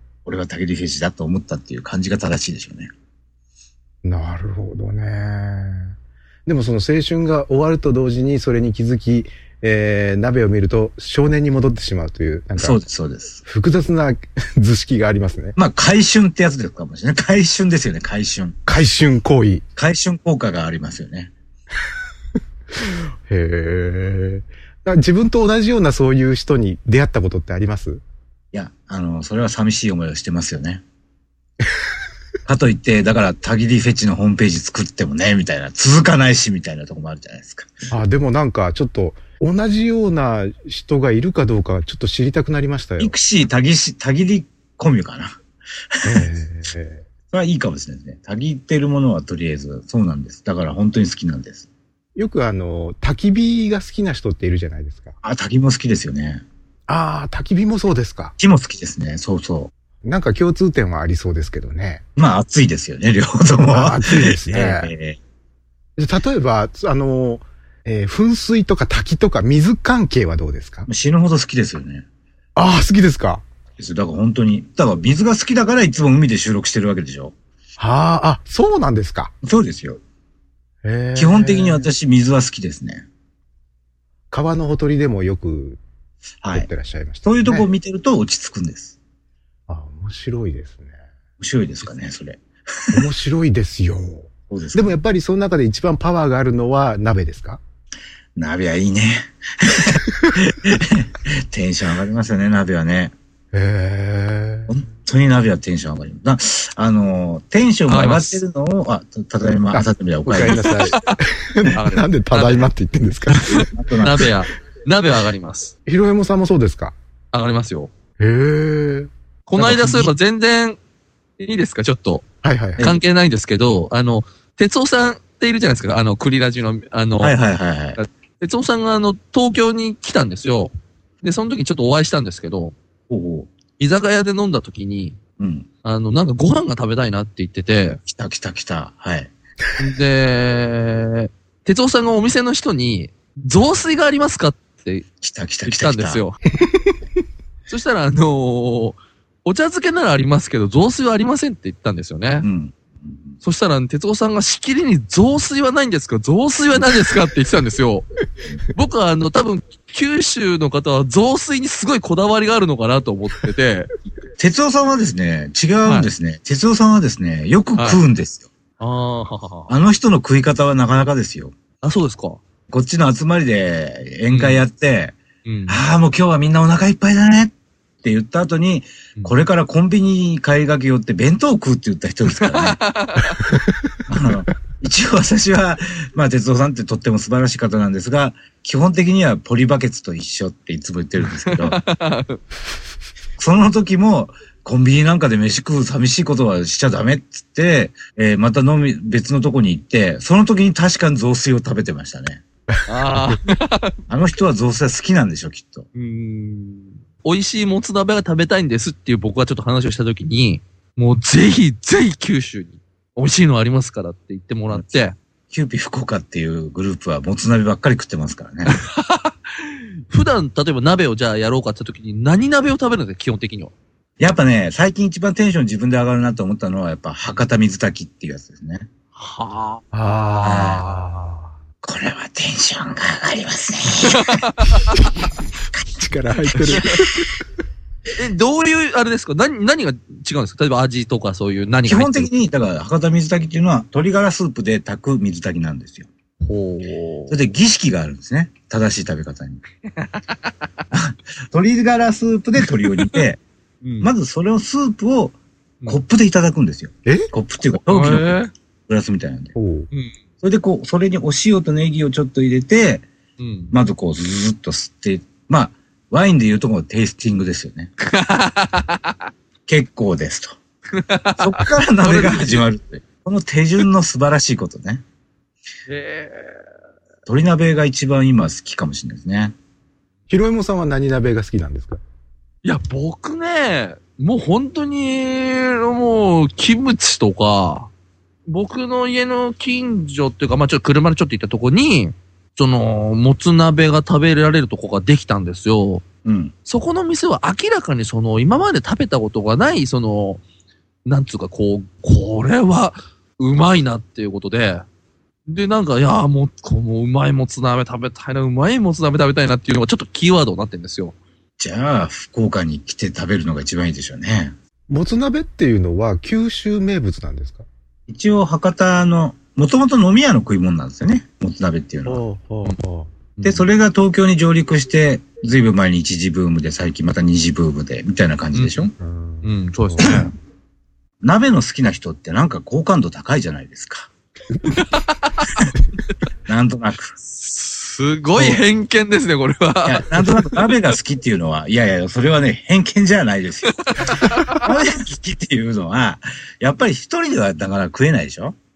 俺はたぎりフェチだと思ったっていう感じが正しいでしょうね。えなるほどね。でもその青春が終わると同時にそれに気づき、えー、鍋を見ると少年に戻ってしまうという、なんそかうです、そうです。複雑な 図式がありますね。まあ、回春ってやつですかもしれない。回春ですよね、回春。回春行為。回春効果がありますよね。へえ。だから自分と同じようなそういう人に出会ったことってありますいや、あの、それは寂しい思いをしてます よね。かといって、だから、たぎりフェチのホームページ作ってもね、みたいな、続かないし、みたいなとこもあるじゃないですか。あ、でもなんかちょっと同じような人がいるかどうかちょっと知りたくなりましたよ。ミクシー、たぎし、たぎりコミュかな。ええそれはいいかもしれないですね。たぎってるものはとりあえず、そうなんです。だから本当に好きなんです。よくあの、焚き火が好きな人っているじゃないですか。あ、たぎも好きですよね。ああ、焚き火もそうですか。木も好きですね。そうそなんか共通点はありそうですけどね。う。まあ、暑いですよね、両方とも。あー暑いですねええ例えば、あの、えー噴水とか滝とか水関係はどうですか死ぬほど好きですよね。ああ、好きですか。ですだから本当に。だから水が好きだからいつも海で収録してるわけでしょ。はあ、あ、そうなんですか。そうですよ。へー基本的に。私、水は好きですね。川のほとりでもよく撮はっい。てらっしゃいました、そういうとこをね見てると落ち着くんです。あ、面白いですね。面白いですかね、それ。面白いです よ。そうですでかもやっぱりその中で一番パワーがあるのは鍋ですか鍋はいいね。 テンション上がりますよね、鍋はね。へえ。本当に鍋はテンション上がります。なあのー、テンションが上がってるのを、あ、たただいま、ああさってみおおかかええりり。なさい。上が なんるでただいまって言ってんですか あとな鍋は、鍋は上がります。ひろえもさんもそうですか上がりますよ。へえ。この間そういえば全然、いいですかちょっと。はいはいはい。関係ないんですけど、あの、哲夫さんっているじゃないですか。あの、クリラジの、あの、はいはいはいはい。哲夫さんがあの、東京に来たんですよ。で、その時ちょっとお会いしたんですけど、おうおう居酒屋で飲んだ時に、うん。あの、なんかご飯が食べたいなって言ってて、来た来た来た。はい。で、哲夫さんがお店の人に、雑炊がありますかって来た来た言っ来たたん来でた。すよ。そしたら、あのーお茶漬けならありますけど、雑炊はありませんって言ったんですよねう。ん。そしたら、哲夫さんがしきりに雑炊はないんですか雑炊はないですかって言ってたんです よ。僕はあの、多分、九州の方は雑炊にすごいこだわりがあるのかなと思ってて。哲夫さんはですね、違うんですね。哲夫さんはですね、よく食うんですよ。ああ、ははは。あの人の食い方はなかなかですよ。あ、そうですか。こっちの集まりで宴会やって、うん。ああ、もう今日はみんなお腹いっぱいだねって言った後に、うんこれからコンビニに買いがけ寄って弁当食うって言った人ですか らね。あの一応私は、まあ、哲夫さんってとっても素晴らしい方なんですが、基本的にはポリバケツと一緒っていつも言ってるんです けど、その時も、コンビニなんかで飯食う寂しいことはしちゃダメっつって、えーまた飲み、別のとこに行って、その時に確かに雑炊を食べてましたね。ああ、あの人は雑炊は好きなんでしょ、きっと。うん。美味しいもつ鍋が食べたいんですっていう僕がちょっと話をしたときに、もうぜひ、ぜひ九州に美味しいのありますからって言ってもらって、キューピ福岡っていうグループはもつ鍋ばっかり食ってますからね。 普段、例えば鍋をじゃあやろうかって時に何鍋を食べるんですか基本的には。やっぱね、最近一番テンション自分で上がるなと思ったのは、やっぱ博多水炊きっていうやつですね。はあこれはテンションが上がりますね。あ。力入ってる。あ。え、どういう、あれですか何、何が違うんですか例えば味とかそういう何 基が入っ本てる的に、だから博多水炊きっていうのは鶏ガラスープで炊く水炊きなんですよ。ほそれで儀式があるんですね。正しい食べ方 に。鶏ガラスープで鶏を煮 て、う。うんまずそれをスープをうんコップでいただくんですよ。えコップっていうか、へ陶器のーグラスみたいなんで。おうそれでこう、それにお塩とネギをちょっと入れて、うん。まずこう、ずずっと吸って、まあ、ワインで言うとこのテイスティングですよね。結構ですと。そっから鍋が始まるって。この手順の素晴らしいことね。へ鶏鍋が一番今好きかもしれないですね。ひろえもさんは何鍋が好きなんですかーいや、僕ね、もう本当に、もう、キムチとか、僕の家の近所っていうか、まあちょっと車でちょっと行ったとこに、その、もつ鍋が食べられるとこができたんですよ。うん。そこの店は明らかにその、今まで食べたことがない、その、なんつうかこう、これは、うまいなっていうことで、で、なんか、いやーもう、こうもううまいもつ鍋食べたいな、うまいもつ鍋食べたいなっていうのがちょっとキーワードになってるんですよ。じゃあ、福岡に来て食べるのが一番いいでしょうね。もつ鍋っていうのは九州名物なんですか一応、博多の、もともと飲み屋の食い物なんですよね。もつ鍋っていうのは。ほうほうほで、それ、れが東京に上陸して、ずいぶん前に一次ブームで、最近また二次ブームで、みたいな感じでしょ、う。うんうん、そうですね。鍋の好きな人ってなんか好感度高いじゃないです か。なんとなく。すごい偏見ですね、これいは。や、なんとなく鍋が好きっていうのは、いやいや、それはね、偏見じゃないです よ。鍋が好きっていうのは、やっぱり一人ではだから食えないでしょ